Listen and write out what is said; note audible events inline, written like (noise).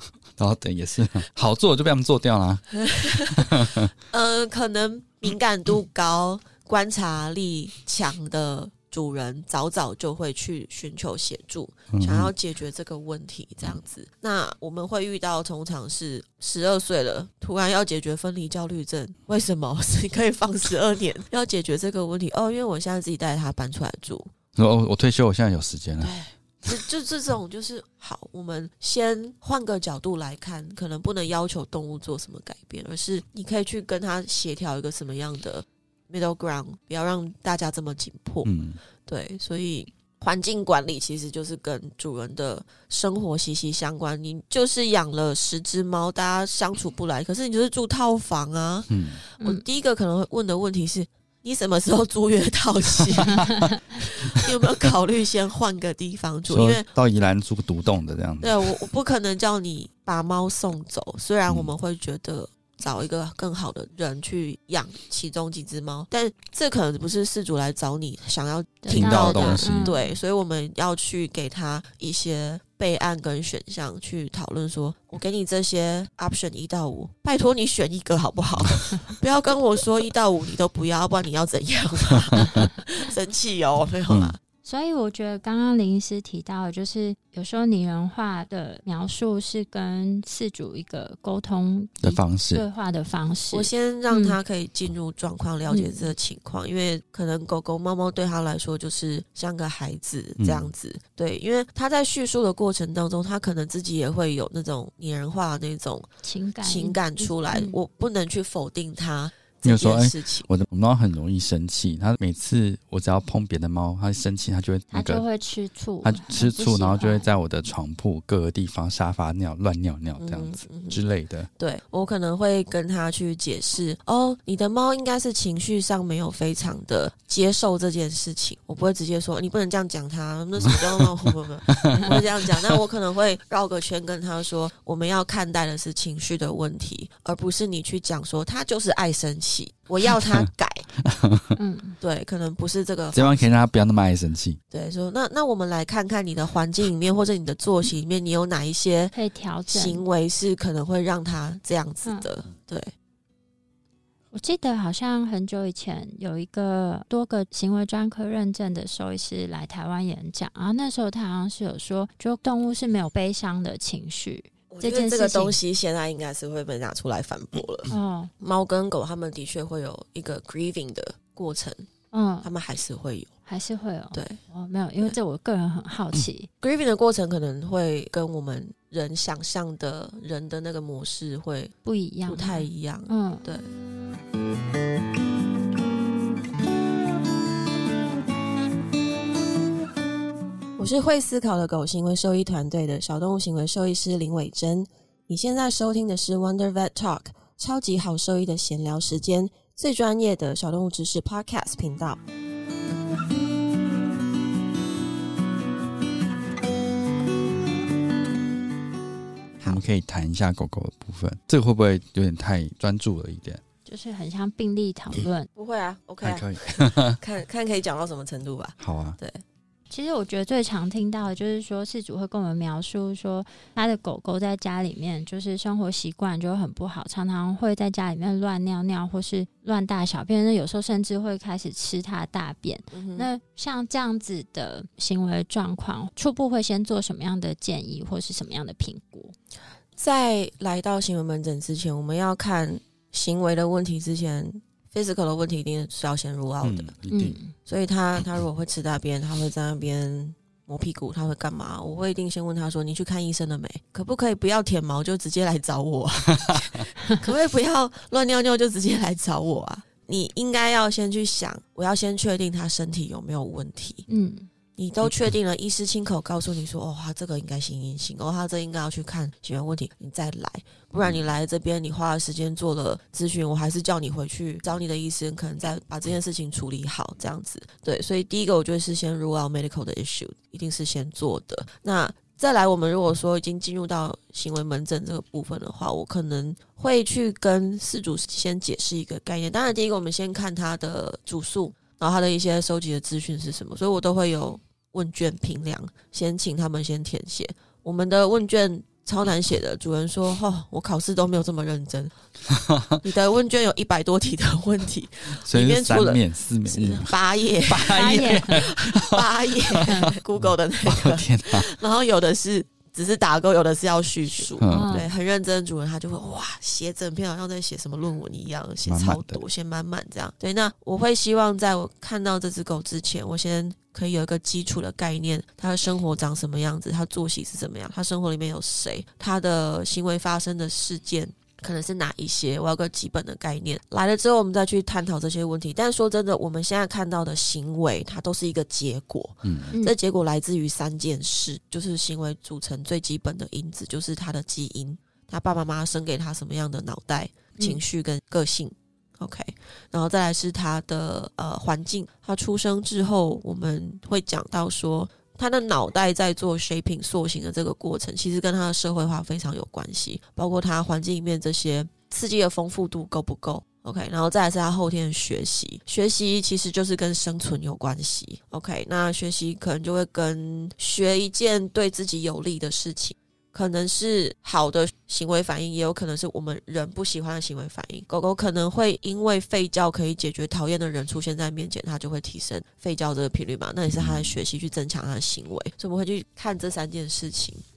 然后等也是嗯好做就被他们做掉了啊，呃，可能敏感度高、观察力强的主人，早早就会去寻求协助，嗯想要解决这个问题，这样子。那我们会遇到，通常是十二岁了，突然要解决分离焦虑症，为什么？ (laughs) 是可以放十二年，要解决这个问题哦，因为我现在自己带他搬出来住，说哦，我退休，我现在有时间了，就就这种，就是好，我们先换个角度来看，可能不能要求动物做什么改变，而是你可以去跟它协调一个什么样的 middle ground，不要让大家这么紧迫。嗯，对，所以环境管理其实就是跟主人的生活息息相关。你就是养了十只猫，大家相处不来，可是你就是住套房啊。嗯，我第一个可能会问的问题是。你什么时候租约到期？你有没有考虑先换个地方住？因说为到宜兰住个独栋的这样子，对啊我，我不可能叫你把猫送走。虽然我嗯们会觉得找一个更好的人去养其中几只猫，但这可能不是事主来找你想要听听到的到的。东西嗯对，所以我们要去给他一些备案跟选项去讨论说，我给你这些 option 一到五，拜托你选一个好不好？ (laughs) 不要跟我说一到五你都不要，不然你要怎样、 (laughs) 啊？生气哦，没有啦。嗯所以我觉得刚刚林医师提到，就是有时候拟人化的描述是跟饲主一个沟通的方式，对话的方式我。先让它嗯可以进入状况，了解这个情况，因为可能狗狗、猫猫对它来说就是像个孩子这样嗯子。对，因为它在叙述的过程当中，它可能自己也会有那种拟人化的那种情感情感出来，嗯我不能去否定它你这有说件哎事情。我的猫很容易生气，它每次我只要碰别的猫，它生气，它就会那他就个。会吃醋，它吃不醋，喜然后就会欢在我的床铺各个地方、沙发尿乱尿尿这样子嗯嗯之类的。对我可能会跟他去解释哦，你的猫应该是情绪上没有非常的接受这件事情，我不会直接说你不能这样讲它，那什么叫猫？不 (laughs) 不不，我会这样讲，但我可能会绕个圈跟他说，我们要看待的是情绪的问题，而不是你去讲说它就是爱生气，我要它改，嗯，对，可能不是这个这样可以让它不要那么爱生气。对，说那那我们来看看你的环境里面或者你的作息里面，你有哪一些可以调整。行为是可能会让它这样子的，对。我记得好像很久以前有一个多个行为专科认证的兽医师来台湾演讲，然后那时候他好像是有说，就动物是没有悲伤的情绪。我这觉件得这事个情东西现在应该是会被拿出来反驳了。哦，猫跟狗它们的确会有一个 grieving 的过程，嗯它，们还是会有。还是会有。对哦，没有，因为这我个人很好奇。 grieving 的过程可能会跟我们人想象的人的那个模式会不一样，不太一样。嗯，对，我是会思考的狗行为兽医团队的小动物行为兽医师林伟珍。你现在收听的是 Wonder Vet Talk 超级好兽医的闲聊时间，最专业的小动物知识 Podcast 频道。我们可以谈一下狗狗的部分，这个会不会有点太专注了一点？就是很像病例讨论。不会啊，OK 还可以，看看可以讲到什么程度吧。好 (laughs) 啊，其实我觉得最常听到的就是说，事主会跟我们描述说，他的狗狗在家里面就是生活习惯就很不好，常常会在家里面乱尿尿或是乱大小便，那有时候甚至会开始吃它的大便。那那像这样子的行为状况，初步会先做什么样的建议或是什么样的评估？在来到行为门诊之前，我们要看行为的问题之前，physical 的问题一定是要先入奥的。嗯，一定，嗯所以他他如果会吃大便，他会在那边磨屁股，他会干嘛？我会一定先问他说：“你去看医生了没？可不可以不要舔毛就直接来找我、 (laughs) 啊？可不可以不要乱尿尿就直接来找 (laughs) 我啊？”你应该要先去想，我要先确定他身体有没有问题。嗯你都确定了，医师亲口告诉你说，哦，他这个应该行阴性，哦，他这应该要去看血缘问题，你再来，不然你来这边，你花了时间做了咨询，我还是叫你回去找你的医生，可能再把这件事情处理好，这样子。对，所以第一个我觉得是先 rule out medical 的 issue，一定是先做的。那再来，我们如果说已经进入到行为门诊这个部分的话，我可能会去跟事主先解释一个概念。当然，第一个我们先看他的主诉，然后他的一些收集的资讯是什么，所以我都会有问卷评量，先请他们先填写。我们的问卷超难写的，主人说：“哦，我考试都没有这么认 (laughs) 真。你的问卷有一百多题的问题，所以里是面除三了面四面嗯是五嗯八页，发言 (laughs) 八页 Google 的那我个，天哪！然后有的是只是打勾，有的是要叙述。嗯，嗯对，很认真的主人，他就会哇，写整篇好像在写什么论文一样，写满满超的多，写满满这样。对，那我会希望在我看到这只狗之前，我先可以有一个基础的概念，它的生活长什么样子，它作息是怎么样，它生活里面有谁，它的行为发生的事件。可能是哪一些？我有个基本的概念。来了之后，我们再去探讨这些问题。但说真的，我们现在看到的行为，它都是一个结果。嗯，嗯这结果来自于三件事，就是行为组成最基本的因子，就是他的基因，他爸爸妈妈生给他什么样的脑袋、嗯情绪跟个性。OK，然后再来是他的呃环境，他出生之后，我们会讲到说。他的脑袋在做 shaping 塑形的这个过程，其实跟他的社会化非常有关系，包括他环境里面这些刺激的丰富度够不够？OK，然后再来是他后天的学习，学习其实就是跟生存有关系。OK，那学习可能就会跟学一件对自己有利的事情。可能是好的行为反应，也有可能是我们人不喜欢的行为反应。狗狗可能会因为吠叫可以解决讨厌的人出现在面前，它就会提升吠叫这个频率嘛，那也是它的学习去增强它的行为。所以我们会去看这三件事情。